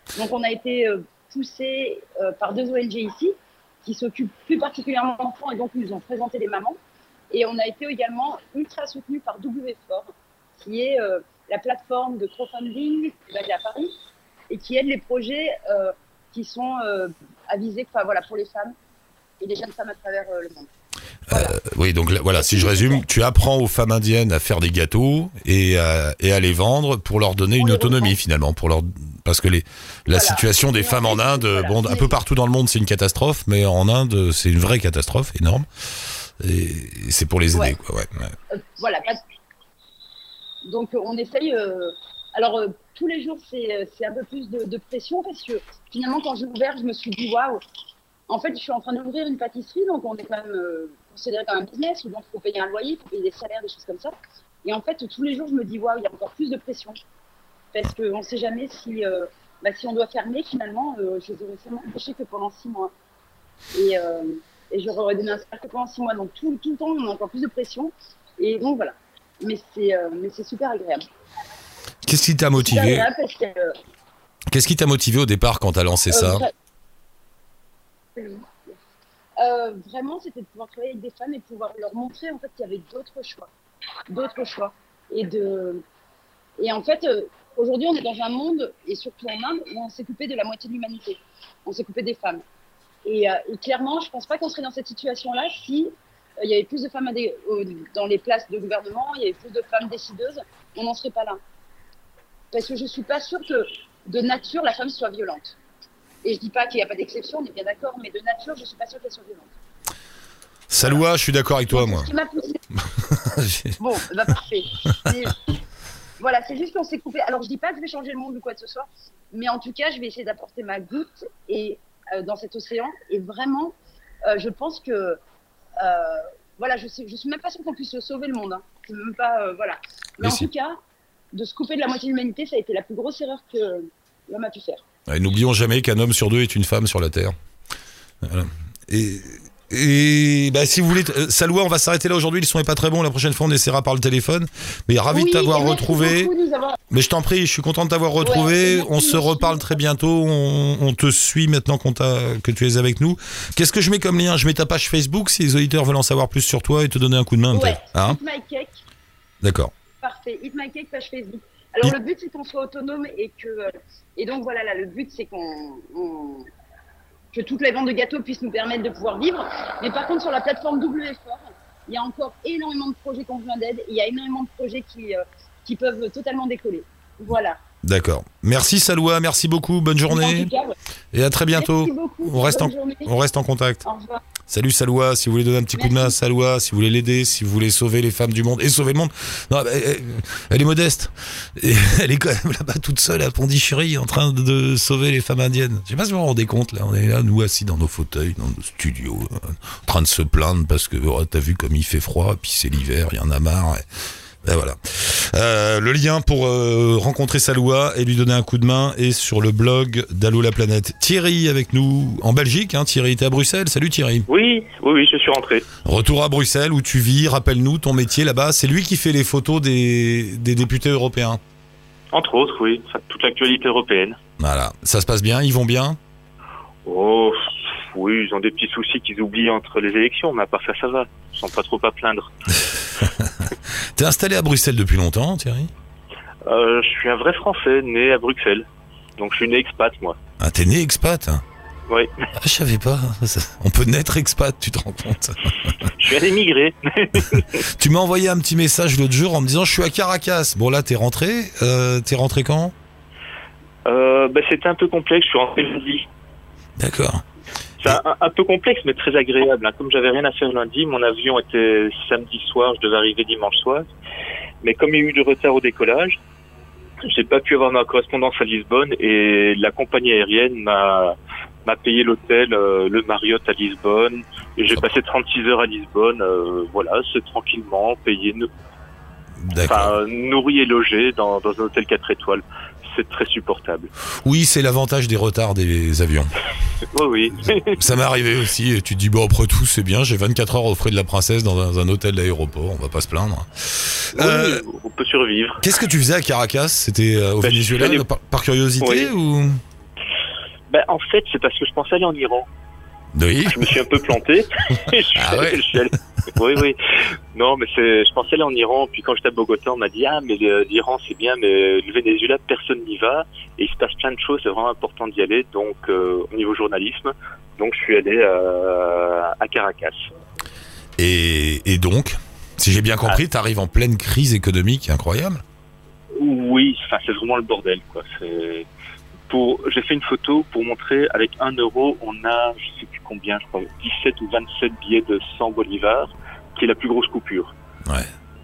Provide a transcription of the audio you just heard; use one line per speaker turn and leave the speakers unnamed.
Donc on a été euh, poussé euh, par deux ONG ici qui s'occupent plus particulièrement d'enfants et donc ils nous ont présenté les mamans. Et on a été également ultra soutenu par W4, qui est la plateforme de crowdfunding basée à Paris et qui aide les projets qui sont euh, avisés voilà, pour les femmes et les jeunes femmes à travers le monde. Voilà.
Oui, donc là, voilà, si je résume, tu apprends aux femmes indiennes à faire des gâteaux et à, et à les vendre pour leur donner
On
une autonomie finalement, pour leur parce que les la
Voilà.
situation des femmes
en
Inde,
voilà.
bon, un peu partout dans le monde, c'est une catastrophe, mais en Inde, c'est une vraie catastrophe énorme. Et c'est pour les aider,
Ouais.
quoi. Ouais, ouais.
Euh, voilà. Donc euh, on essaye. euh, Alors euh, tous les jours c'est euh, un peu plus de, de pression parce que finalement quand j'ai ouvert je me suis dit waouh. En fait je suis en train d'ouvrir une pâtisserie donc on est quand même euh, considéré comme un business où donc il faut payer un loyer, il faut payer des salaires, des choses comme ça. Et en fait tous les jours je me dis waouh il y a encore plus de pression parce qu'on ne sait jamais si euh, bah, si on doit fermer finalement euh, je les aurais seulement empêchés que pendant six mois. Et, euh, et je leur aurais donné un salaire que pendant six mois donc tout, tout le temps on a encore plus de pression. Et donc voilà. Mais c'est euh, mais c'est super agréable.
Qu'est-ce qui t'a motivé
euh,
Qu'est-ce qui t'a motivé au départ quand t'as lancé ça
Euh, vraiment, c'était de pouvoir travailler avec des femmes et pouvoir leur montrer en fait qu'il y avait d'autres choix, d'autres choix. Et de et en fait, euh, aujourd'hui, on est dans un monde et surtout en Inde où on s'est coupé de la moitié de l'humanité. On s'est coupé des femmes. Et, euh, clairement, je pense pas qu'on serait dans cette situation-là si il y avait plus de femmes dans les places de gouvernement, il y avait plus de femmes décideuses, on n'en serait pas là. Parce que je suis pas sûre que de nature la femme soit violente. Et je dis pas qu'il n'y a pas d'exception, on est bien d'accord, mais de nature, je suis pas sûre qu'elle soit violente.
Saloua, je suis d'accord avec toi, moi.
Ce qui m'a poussé. Bon, bah parfait. Voilà, c'est juste qu'on s'est coupé. Alors, je dis pas que je vais changer le monde ou quoi que ce soit, mais en tout cas, je vais essayer d'apporter ma goutte et, euh, dans cet océan. Et vraiment, euh, je pense que. euh, voilà, je, sais, je suis même pas sûre qu'on puisse sauver le monde. Hein. Même pas. voilà. Mais,
Mais
en
si.
tout cas, de se couper de la moitié de l'humanité, ça a été la plus grosse erreur que l'homme a pu faire.
N'oublions jamais qu'un homme sur deux est une femme sur la Terre. Voilà. Et Et bah, si vous voulez, euh, Saloua, on va s'arrêter là aujourd'hui. Le son est pas très bon. La prochaine fois, on essaiera par le téléphone. Mais ravi
Oui,
de t'avoir retrouvé.
beaucoup
Mais je t'en prie, je suis content de t'avoir retrouvé. on se reparle très bientôt. On, on te suit maintenant que tu es avec nous. Qu'est-ce que je mets comme lien? Je mets ta page Facebook si les auditeurs veulent en savoir plus sur toi et te donner un coup de main.
Ouais.
Hein D'accord.
parfait. Eat My Cake, page Facebook. Alors, le but, c'est qu'on soit autonome et que. euh, Et donc, voilà, là, le but, c'est qu'on. on- que toutes les ventes de gâteaux puissent nous permettre de pouvoir vivre. Mais par contre, sur la plateforme WFOR, il y a encore énormément de projets qui ont besoin d'aide. et Il y a énormément de projets qui, euh, qui peuvent totalement décoller. Voilà.
D'accord. Merci Saloua, merci beaucoup. Bonne journée
tout cas, ouais.
et à très bientôt.
Merci beaucoup.
On reste en-. On reste en contact.
Au revoir.
Salut Saloua, si vous voulez donner un petit coup de main à Saloua, si vous voulez l'aider, si vous voulez sauver les femmes du monde et sauver le monde. Non, bah, elle, elle est modeste. Et elle est quand même là-bas toute seule à Pondichéry en train de, sauver les femmes indiennes. Je sais pas si vous vous rendez compte là, on est là nous assis dans nos fauteuils, dans nos studios, en train de se plaindre parce que oh, t'as vu comme il fait froid, puis c'est l'hiver, il y en a marre. Et, et voilà. Euh, le lien pour euh, rencontrer Saloua et lui donner un coup de main est sur le blog d'Allo la planète. Thierry avec nous en Belgique. Hein, Thierry, t'es à Bruxelles. Salut Thierry.
Oui, oui, oui, je suis rentré.
Retour à Bruxelles où tu vis. Rappelle-nous ton métier là-bas. C'est lui qui fait les photos des, des députés européens.
Entre autres, oui, toute l'actualité européenne.
Voilà. Ça se passe bien? Ils vont bien?
Oh, oui, ils ont des petits soucis qu'ils oublient entre les élections, mais à part ça, ça va. Ils sont pas trop à plaindre.
T'es installé à Bruxelles depuis longtemps, Thierry?
Euh, je suis un vrai Français, né à Bruxelles. Donc je suis né expat, moi.
Ah, t'es né expat. hein?
Oui,
Ah, je savais pas. On peut naître expat, tu te rends compte
je suis un émigré.
Tu m'as envoyé un petit message l'autre jour en me disant je suis à Caracas. Bon là, t'es rentré. Euh, t'es rentré quand?
Euh, bah, c'était un peu complexe, je suis rentré lundi.
D'accord.
C'est un, un peu complexe, mais très agréable. hein. Comme j'avais rien à faire lundi, mon avion était samedi soir, je devais arriver dimanche soir. Mais comme il y a eu du retard au décollage, j'ai pas pu avoir ma correspondance à Lisbonne et la compagnie aérienne m'a m'a payé l'hôtel, euh, le Marriott à Lisbonne. Et j'ai passé 36 heures à Lisbonne. euh, voilà, c'est tranquillement payé, enfin, nourri et logé dans, dans un hôtel 4 étoiles. C'est très supportable.
Oui, c'est l'avantage des retards des avions.
Oui, oui.
Ça m'est arrivé aussi. Et tu te dis, bon, après tout, c'est bien. J'ai 24 heures au frais de la princesse dans un, un hôtel d'aéroport. On va pas se plaindre. Euh,
on peut survivre.
Qu'est-ce que tu faisais à Caracas? C'était euh, au
Bah,
Venezuela
allé-
par, par curiosité
Oui.
ou?
Ben, en fait, c'est parce que je pensais aller en Iran.
Oui.
Je me suis un peu planté. je, suis
Ah ouais
je suis allé- Oui, oui. Non, mais c'est, je pensais aller en Iran. Puis quand j'étais à Bogota, on m'a dit ah mais le- l'Iran c'est bien, mais le Venezuela personne n'y va et il se passe plein de choses. C'est vraiment important d'y aller. Donc euh, au niveau journalisme, donc je suis allé euh, à Caracas.
Et, et donc, si j'ai bien compris, t'arrives en pleine crise économique incroyable.
Oui, enfin c'est vraiment le bordel quoi. C'est pour, j'ai fait une photo pour montrer avec un euro, on a je sais plus combien, je crois 17 ou 27 billets de 100 bolivars, qui est la plus grosse coupure.
Ouais.